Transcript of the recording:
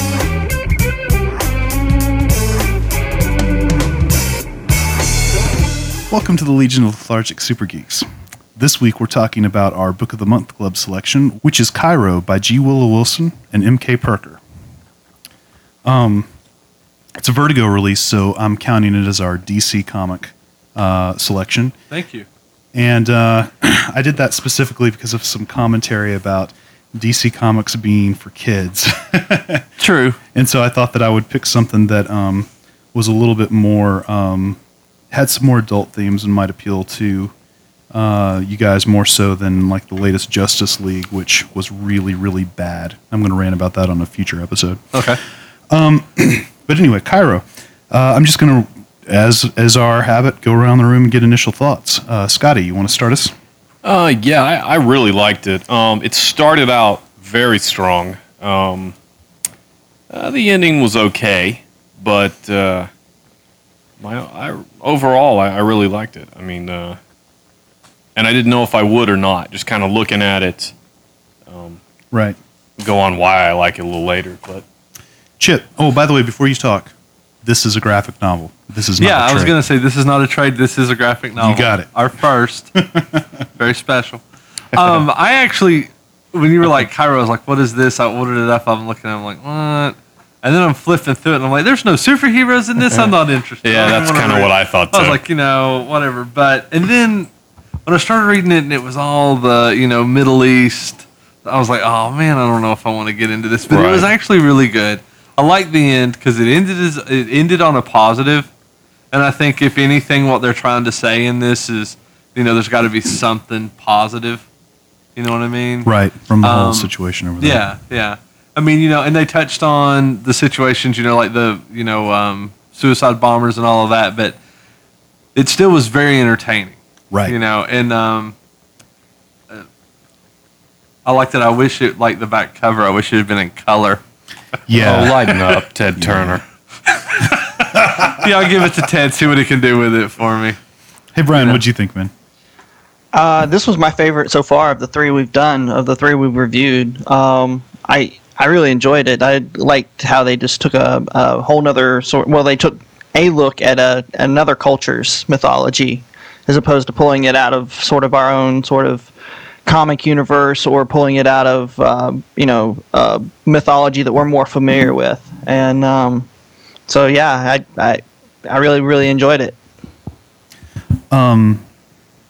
Welcome to the Legion of Lethargic Super Geeks. This week we're talking about our Book of the Month Club selection, which is Cairo by G. Willow Wilson and M. K. Perker. Um, it's a Vertigo release, so I'm counting it as our DC comic uh, selection. Thank you. And uh, I did that specifically because of some commentary about DC Comics being for kids. True. And so I thought that I would pick something that um, was a little bit more, um, had some more adult themes and might appeal to uh, you guys more so than like the latest Justice League, which was really, really bad. I'm going to rant about that on a future episode. Okay. But anyway, Cairo, uh, I'm just going to, as as our habit, go around the room and get initial thoughts. Uh, Scotty, you want to start us? Uh, yeah, I, I really liked it. Um, it started out very strong. Um, uh, the ending was okay, but uh, my I, overall, I, I really liked it. I mean, uh, and I didn't know if I would or not. Just kind of looking at it, Right. go on why I like it a little later. But Chip. Oh, by the way, before you talk, this is a graphic novel. This is not. yeah, I I was going to say this is not a trade. This is a graphic novel. got it. Our first, very special. Um, I actually, when you were like Cairo, I was like, "What is this?" I ordered it up. I'm looking. at it, I'm like, "What?" And then I'm flipping through it, and I'm like, "There's no superheroes in this. I'm not interested." yeah, I don't that's wanna kind of read what it." I thought too. I was like, you know, whatever. But and then when I started reading it, and it was all the you know Middle East. I was like, oh man, I don't know if I want to get into this, but it was Right. actually really good. I liked the end because it ended as it ended on a positive, and I think if anything, what they're trying to say in this is, you know, there's got to be something positive. You know what I mean? Right from the whole Um, situation over there. Yeah, yeah. I mean, you know, and they touched on the situations, you know, like the you know um, suicide bombers and all of that, but it still was very entertaining. Right. You know, and um, uh, I like that. I wish it like the back cover. I wish it had been in color. Yeah. oh, lighten up, Ted Turner. yeah, I'll give it to Ted. See what he can do with it for me. Hey Brian, what'd you think, man? Uh, this was my favorite so far of the three we've done, of the three we've reviewed. Um, I I really enjoyed it. I liked how they just took a, a whole nother sort. Well, they took a look at a another culture's mythology, as opposed to pulling it out of sort of our own sort of comic universe or pulling it out of uh, you know uh, mythology that we're more familiar with. And um, so yeah, I, I I really really enjoyed it.